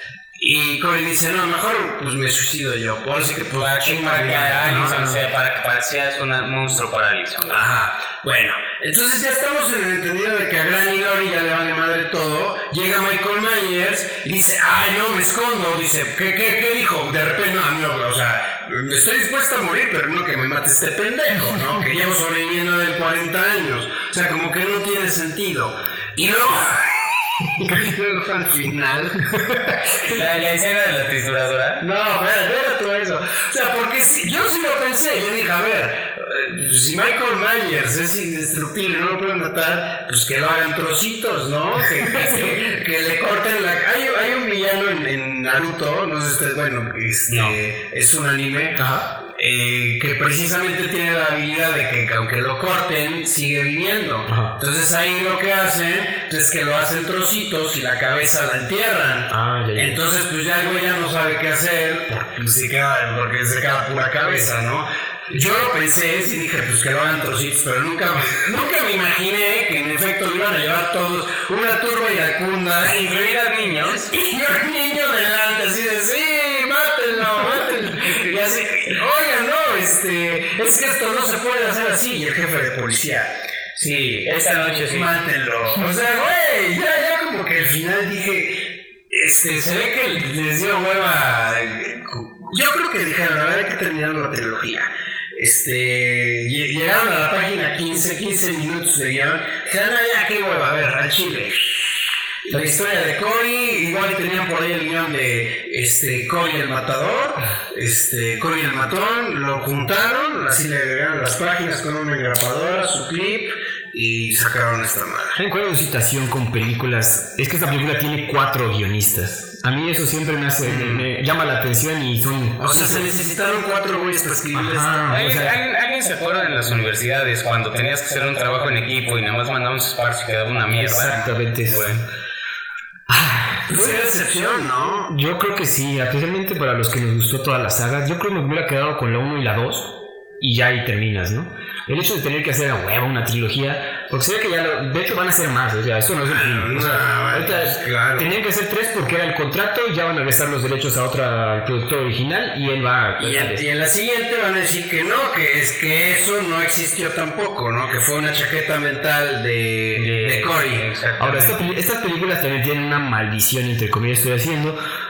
Y Cory dice, no, mejor pues me suicido yo, por así que pues Para que, para que para que seas un monstruo para Allison. Ajá, bueno, entonces ya estamos en el entendido de que a Gran y Lori ya le vale madre todo. Llega Michael Myers y dice, ay, no, me escondo. Dice, ¿qué, qué, qué dijo? De repente, no, no, o sea, estoy dispuesto a morir, pero no que me mate este pendejo, ¿no? Que llevo sobreviviendo de 40 años. O sea, como que no tiene sentido. Y luego al final. La, la escena de la trituradora. No, espera, espera todo eso. O sea, porque si, yo sí lo pensé, yo dije, a ver, eh, si Michael Myers es indestructible, no lo pueden matar, pues que lo hagan trocitos, ¿no? Que, que- que le corten la... Hay, hay un villano en, en Naruto, no sé si ustedes, bueno, este, es un anime, Ajá. Eh, que precisamente tiene la habilidad de que aunque lo corten, sigue viviendo. Ajá. Entonces ahí lo que hacen es que lo hacen trocitos y la cabeza la entierran. Ah, ya, ya. Entonces, pues ya ya no sabe qué hacer porque se queda, porque se queda pura cabeza, ¿no? Yo lo pensé, sí dije, pues que lo hagan trocitos, pero nunca me, nunca me imaginé que en efecto lo iban a llevar todos una turba iracunda, Incluir a niños. y un niño delante, así de, sí, mátenlo, mátenlo. Y así, oigan, no, este, es que esto no se puede hacer así. Y el jefe de policía, sí, Esta noche sí. mátenlo. O sea, güey, ya, ya como que al final dije, este, se ve que les dio hueva. Yo creo que dijeron, a ver, hay que terminar la trilogía. Este, lle- llegaron a la página 15, 15 minutos de guion. Dijeron, "Ah, ya, qué hueva, a ver, al chile. La historia de Cory, igual tenían por ahí el guion de este, Cory el matador, este, Cory el matón, lo juntaron, así le agregaron las páginas con una grapadora, su clip, y sacaron esta madre. ¿Saben cuál es mi citación con películas? Es que esta película tiene cuatro guionistas. A mí eso siempre me hace, me, me llama la atención y son... O sea, se necesitaron cuatro güeyes para escribir esto. Ajá, o ¿Alguien, sea, alguien- alguien se acuerda en las universidades cuando tenías que hacer un trabajo en equipo y nada más mandabas un espacio y quedaba una mierda? exactamente. Bueno, Fue una excepción, ¿no? Yo creo que sí, especialmente para los que nos gustó toda la saga. Yo creo que me hubiera quedado con la 1 y la 2 y ya ahí terminas, ¿no? El hecho de tener que hacer a huevo una trilogía, porque se ve que ya lo, de hecho van a ser más, o sea, eso no es el fin. O sea, No, ahorita claro. tenían que hacer tres porque era el contrato y ya van a regresar los derechos a otra al productor original y él va a... Y en, y en la siguiente van a decir que no, que es que eso no existió tampoco, ¿no? Que fue una chaqueta mental de, de Cory. Exacto. Ahora, esta estas películas también tienen una maldición, entre comillas, estoy haciendo,